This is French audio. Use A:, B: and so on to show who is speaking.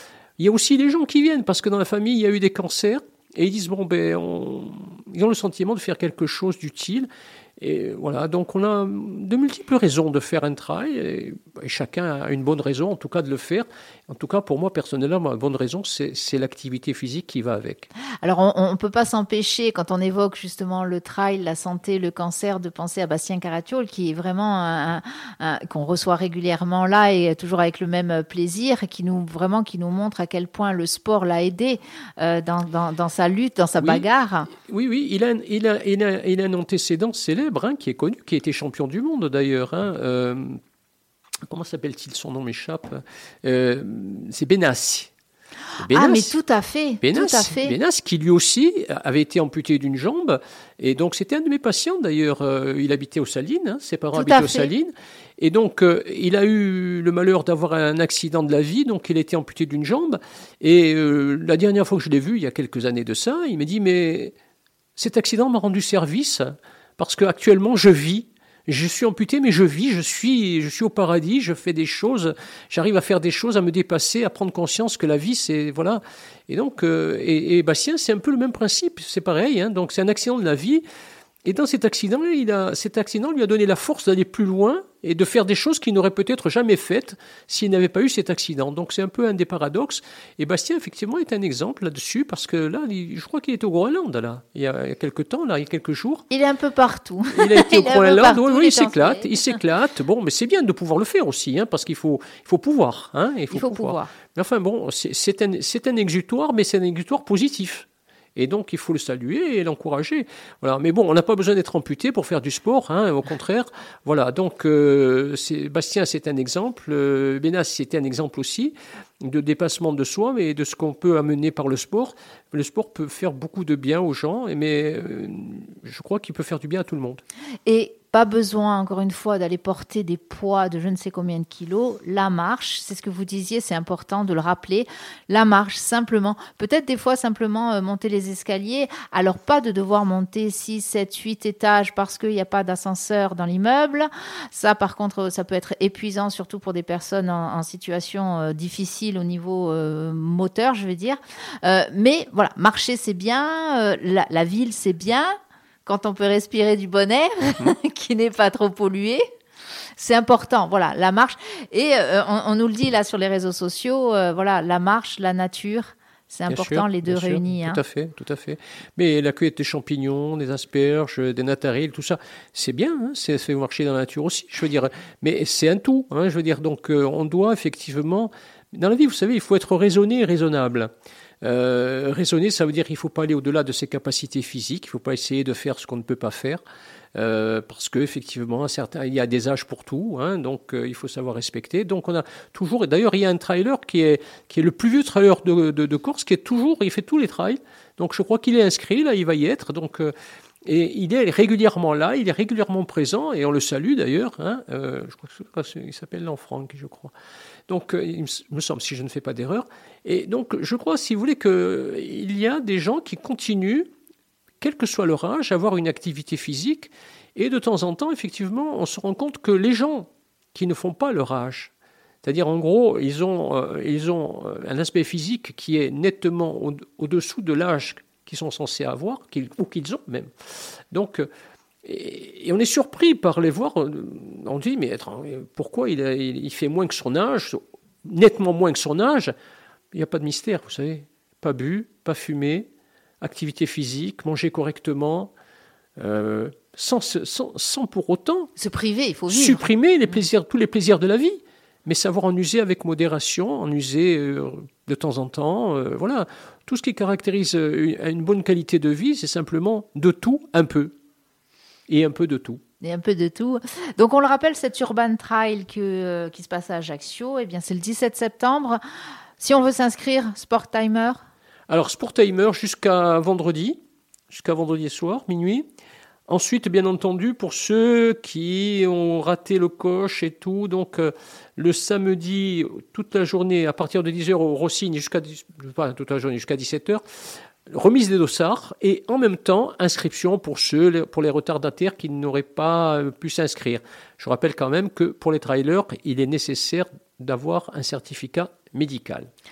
A: Il y a aussi des gens qui viennent parce que dans la famille, il y a eu des cancers et ils disent bon ben on... ils ont le sentiment de faire quelque chose d'utile et voilà, donc on a de multiples raisons de faire un trail, et, chacun a une bonne raison en tout cas de le faire. En tout cas, pour moi personnellement, ma bonne raison, c'est l'activité physique qui va avec.
B: Alors on ne peut pas s'empêcher, quand on évoque justement le trail, la santé, le cancer, de penser à Bastien Caratiol, qui est vraiment qu'on reçoit régulièrement là et toujours avec le même plaisir, qui nous vraiment qui nous montre à quel point le sport l'a aidé euh, dans, dans, dans, sa lutte, dans sa
A: oui,
B: bagarre.
A: Oui, oui, il a, il a, il a, il a un antécédent célèbre Hein, qui est connu, qui a été champion du monde d'ailleurs. Hein, euh, comment s'appelle-t-il Son nom m'échappe. Euh, c'est Benassi.
B: Bénas, ah, mais tout à fait.
A: Bénas,
B: tout à fait.
A: Bénas, qui lui aussi avait été amputé d'une jambe. Et donc, c'était un de mes patients, d'ailleurs. Euh, il habitait aux Salines, hein, ses parents
B: Tout
A: habitaient aux. Salines. Et donc, euh, il a eu le malheur d'avoir un accident de la vie, donc il a été amputé d'une jambe. Et euh, la dernière fois que je l'ai vu, il y a quelques années de ça, il m'a dit, mais cet accident m'a rendu service parce que actuellement je vis. Je suis amputé, mais je vis, je suis, je suis au paradis, je fais des choses, j'arrive à faire des choses, à me dépasser, à prendre conscience que la vie, c'est voilà. Et donc, euh, et, et, Bastien, c'est un peu le même principe, c'est pareil. Hein, donc, c'est un accident de la vie. Et dans cet accident, il a, cet accident lui a donné la force d'aller plus loin et de faire des choses qu'il n'aurait peut-être jamais faites s'il n'avait pas eu cet accident. Donc c'est un peu un des paradoxes. Et Bastien, effectivement, est un exemple là-dessus parce que là, il, je crois qu'il est au Groenland, là, il y a quelques temps, là, il y a quelques jours.
B: Il est un peu partout.
A: Il a été au
B: Il
A: Groenland, oui,
B: il
A: oui, il s'éclate, il s'éclate. Bon, mais c'est bien de pouvoir le faire aussi, hein, parce qu'il faut, il faut pouvoir. Hein,
B: Il faut pouvoir.
A: Mais enfin bon, c'est c'est un, c'est un exutoire, mais c'est un exutoire positif. Et donc, il faut le saluer et l'encourager. Voilà. Mais bon, on n'a pas besoin d'être amputé pour faire du sport, hein, au contraire. Voilà. Donc, euh, Bastien, c'est un exemple. Euh, Bénas, c'était un exemple aussi de dépassement de soi, mais de ce qu'on peut amener par le sport. Le sport peut faire beaucoup de bien aux gens, mais euh, je crois qu'il peut faire du bien à tout le monde.
B: Et pas besoin, encore une fois, d'aller porter des poids de je ne sais combien de kilos. La marche, c'est ce que vous disiez, c'est important de le rappeler. La marche, simplement, peut-être des fois simplement euh, monter les escaliers. Alors, pas de devoir monter 6, 7, 8 étages parce qu'il n'y a pas d'ascenseur dans l'immeuble. Ça, par contre, ça peut être épuisant, surtout pour des personnes en, situation euh, difficile au niveau euh, moteur, je veux dire. mais voilà, marcher, c'est bien. La, la ville, c'est bien quand on peut respirer du bon air, mhm. qui n'est pas trop pollué. C'est important, voilà, la marche. Et euh, on, nous le dit là sur les réseaux sociaux, euh, voilà, la marche, la nature, c'est important les deux réunis.
A: Tout hein. à fait, tout à fait. Mais la cueillette des champignons, des asperges, des natariles, tout ça, c'est bien, hein, c'est fait marcher dans la nature aussi, je veux dire. Mais c'est un tout, hein, je veux dire. Donc euh, on doit effectivement, dans la vie, vous savez, il faut être raisonné et raisonnable. Euh, raisonner, ça veut dire qu'il ne faut pas aller au-delà de ses capacités physiques, il ne faut pas essayer de faire ce qu'on ne peut pas faire, euh, parce qu'effectivement, il y a des âges pour tout, hein, donc euh, il faut savoir respecter. Donc on a toujours, d'ailleurs il y a un trailer qui est, qui est le plus vieux trailer de, de, course, qui est toujours, il fait tous les trails, donc je crois qu'il est inscrit, là il va y être, donc... et il est régulièrement là, il est régulièrement présent, et on le salue d'ailleurs. Hein, je crois qu'il s'appelle Lanfranc, je crois. Donc, il me semble, si je ne fais pas d'erreur. Et donc, je crois, si vous voulez, qu'il y a des gens qui continuent, quel que soit leur âge, à avoir une activité physique. Et de temps en temps, effectivement, on se rend compte que les gens qui ne font pas leur âge, c'est-à-dire, en gros, ils ont, euh, ils ont euh, un aspect physique qui est nettement au-dessous de l'âge qu'ils sont censés avoir, ou qu'ils ont même. Donc, euh, et, on est surpris par les voir. On dit, mais pourquoi il, il, fait moins que son âge, nettement moins que son âge? Il n'y a pas de mystère, vous savez. Pas bu, pas fumé, activité physique, manger correctement, euh, sans, sans, pour autant
B: se priver, il faut
A: supprimer les plaisirs, tous les plaisirs de la vie, mais savoir en user avec modération, en user euh, de temps en temps. Euh, voilà, tout ce qui caractérise une bonne qualité de vie, c'est simplement de tout un peu et un peu de tout.
B: Et un peu de tout. Donc on le rappelle, cet Urban Trail que, qui se passe à Ajaccio, eh bien c'est le 17 septembre. Si on veut s'inscrire, Sport Timer?
A: Alors, Sport Timer jusqu'à vendredi, jusqu'à vendredi soir, minuit. Ensuite, bien entendu, pour ceux qui ont raté le coche et tout, donc euh, le samedi, toute la journée, à partir de 10h au Rossigne, jusqu'à toute la jusqu'à 17h, remise des dossards et en même temps inscription pour ceux, pour les retardataires qui n'auraient pas euh, pu s'inscrire. Je rappelle quand même que pour les trailers, il est nécessaire d'avoir un certificat médical.